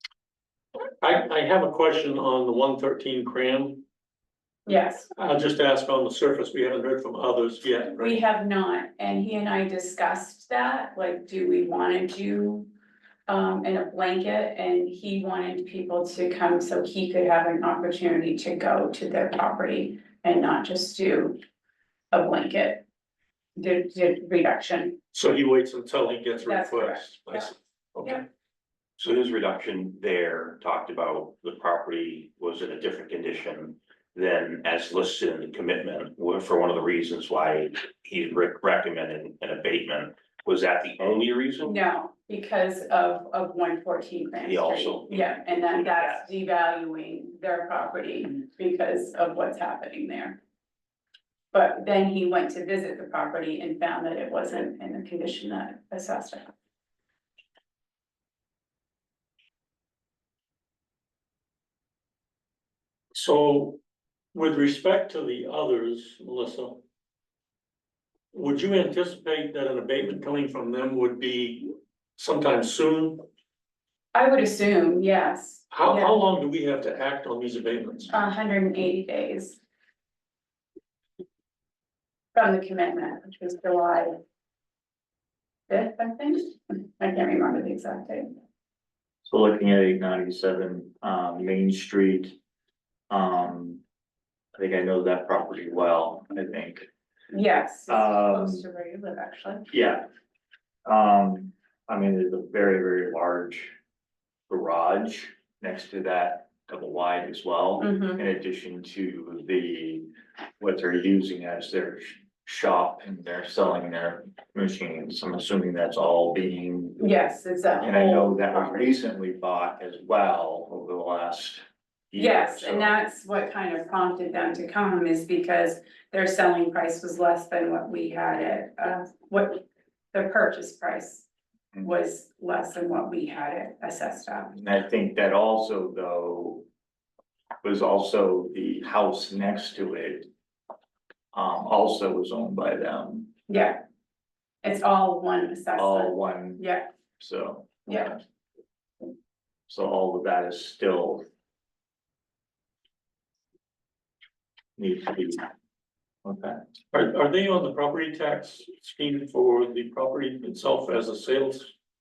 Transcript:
I, I have a question on the one thirteen cram. Yes, I'll just ask on the surface, we haven't heard from others yet, we right? have not, and he and I discussed that, like, do we wanna do um in a blanket, and he wanted people to come so he could have an opportunity to go to their property and not just do a blanket. The the reduction, So he waits until he gets That's requests. I correct. see. Okay, So his reduction there talked about the property was in a different condition than as listed in the commitment, were for one of the reasons why he re- recommended an abatement. Was that the only reason? no, because of of one fourteen Grand He Street. also- Yeah, and then that's devaluing their property because of what's happening there. But then he went to visit the property and found that it wasn't in the condition that assessed it. so with respect to the others, Melissa. Would you anticipate that an abatement coming from them would be sometime soon? I would assume, yes, How, Yeah. how long do we have to act on these abatements? hundred and eighty days. From the commitment, which was July. Fifth, I think, I can't remember the exact date. So looking at eight ninety-seven, um, Main Street, um. I think I know that property well, I think, Yes, it's close Um, to where you live, actually. yeah. Um, I mean, there's a very, very large garage next to that double wide as well. Mhm. In addition to the, what they're using as their sh- shop and they're selling their machines, I'm assuming that's all being. yes, it's that whole. And I know that was property. recently bought as well over the last. year, Yes, so- and that's what kind of prompted them to come is because their selling price was less than what we had it, uh, what the purchase price Mm-hmm. was less than what we had it assessed at. And I think that also though, was also the house next to it. Um, also was owned by them, Yeah. It's all one all assessment. one, Yeah, so. Yeah. So all of that is still. Needs to be. Okay. Are, are they on the property tax scheme for the property itself as a sales?